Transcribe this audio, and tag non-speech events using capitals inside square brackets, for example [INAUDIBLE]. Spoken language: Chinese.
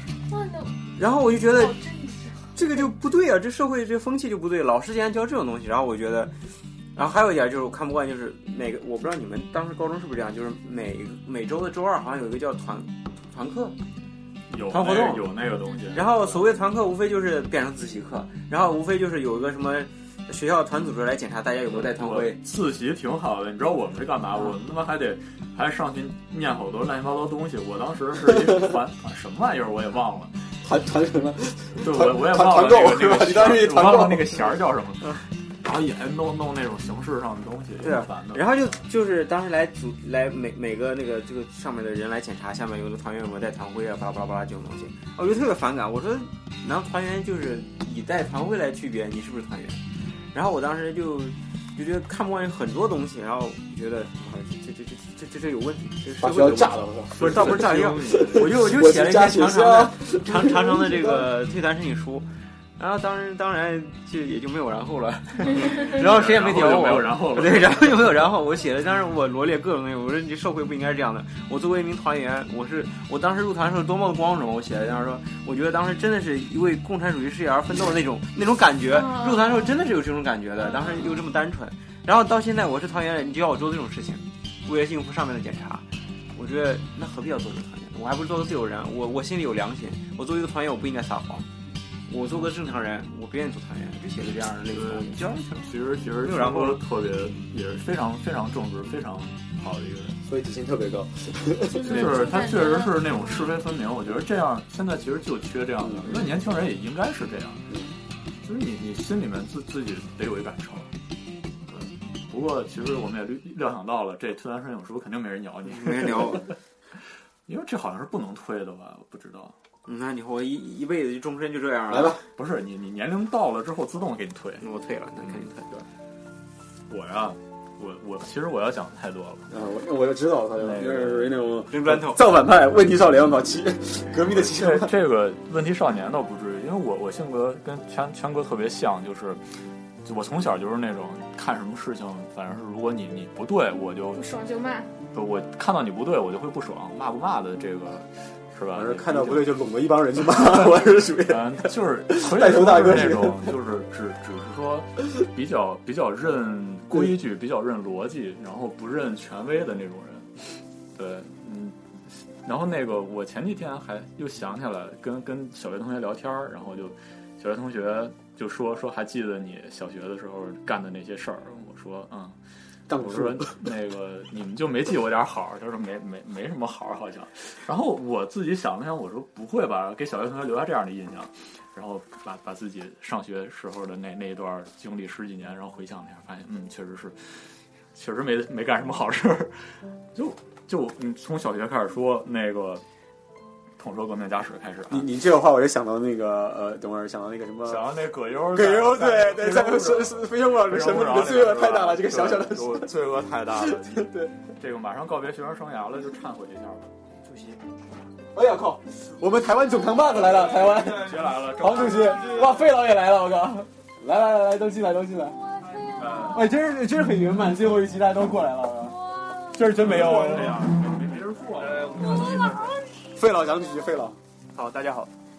哇，那然后我就觉得好真实。这个就不对啊，这社会这风气就不对，老师竟然教这种东西，然后我觉得，然后还有一点就是我看不惯，就是每个我不知道你们当时高中是不是这样，就是每每周的周二好像有一个叫团团课，有团活那个动有那个东西，然后所谓团课无非就是变成自习课，然后无非就是有一个什么学校团组织来检查大家有没有带团我徽，自习挺好的，你知道我们是干嘛？我他妈还得还上去念好多乱七八糟东西。我当时是一个 [LAUGHS] 团团什么玩意儿，我也忘了。团团什么？对，团我我也团忘了团购那个那是吧个你当时一弦儿，我团购忘了那个弦儿叫什么。然后也弄弄那种形式上的东西，嗯对啊挺烦的。然后就就是当时来组来每每个那个这个上面的人来检查，下面有的团员有没有带团徽啊，巴拉巴拉巴拉这种东西，哦我就特别反感。我说，难道团员就是以带团徽来区别你是不是团员？然后我当时就就觉得看不惯很多东西，然后觉得啊这这这这这这有问题，这把社学会有校炸。问题了！我操！不是，倒不是炸药，我就我就我写了去一炸篇学长校 [LAUGHS] 长的、长长长的这个退团申请书，然后当然当然就也就没有然后了， [LAUGHS] 然后谁也没屌然后就我，没有然后了。 [LAUGHS] 对，然后就没有然后，我写了，当时我罗列各种内容，我说你社会不应该是这样的。我作为一名团员，我是我当时入团的时候多么的光荣，我写了，当时说，我觉得当时真的是一为共产主义事业而奋斗的那种那种感觉，啊入团的时候真的是有这种感觉的，当时又这么单纯，然后到现在我是团员了，你就要我做这种事情，为了应付上面的检查，我觉得那何必要做这个团员？我还不是做个自由人，我我心里有良心，我作为一个团员，我不应该撒谎。我做个正常人，我不愿意做团员，就写个这样的类似的东西。对，江其实其实没有然后了特别也是非常非常正直、非常好的一个人。所以底薪特别高。就是他确实是那种是非分明，我觉得这样现在其实就缺这样的，因为年轻人也应该是这样，嗯就是你你心里面自自己得有一杆秤。嗯不过其实我们也料料想到了，这推完申请书肯定没人鸟你，没人聊我。因为这好像是不能推的吧？我不知道，嗯那你我一一辈子就终身就这样了。来吧，，不是你你年龄到了之后自动给你推。那我退了，那肯定退。我呀，我我其实我要讲的太多了，啊，我我就知道他就就是属于那种扔砖头，造反派、问题少年嘛， [LAUGHS] 骑革命的骑这士。这个问题少年倒不至于，因为我我性格跟全全哥特别像，就是就我从小就是那种看什么事情，反正是如果你你不对，我就不爽就骂，我看到你不对，我就会不爽，骂不骂的这个是吧？反正看到不对就拢了一帮人去骂，我是属 [LAUGHS] 于嗯，就是可以带头大说哥是是那种，就是只只是说比较比较认规矩、比较认逻辑，然后不认权威的那种人。对，嗯。然后那个，我前几天还又想起来跟跟小学同学聊天儿，然后就小学同学就说说还记得你小学的时候干的那些事儿，我说嗯，当我主说任。那个你们就没记我点好儿，他说没没没什么好儿好像。然后我自己想了想，我说不会吧，给小学同学留下这样的印象。然后把把自己上学时候的那那一段经历十几年，然后回想了一下，发现嗯，确实是，确实没没干什么好事儿。就就嗯，从小学开始说那个统说革命家史开始啊。你你这个话，我就想到那个呃，等会儿想到那个什么，想要那葛优在，葛优对对，在非是诚是非诚勿扰勿之扰神父，你非诚勿扰的里罪恶边太是大吧了，这个小小的对我罪恶太大了，你 [LAUGHS] 对。这个马上告别学生生涯了，就忏悔一下吧。主席，哎呀靠！我们台湾总扛把子来了，台湾谁来了？黄主席，哇，费老也来了，我靠！来来来来，都进来都进来！呃，哎，真是真是很圆满，最后一期大家都过来了，我靠这是真没有啊！ [LAUGHS] 这样没没人过了。费老讲几句，费老好，大家好，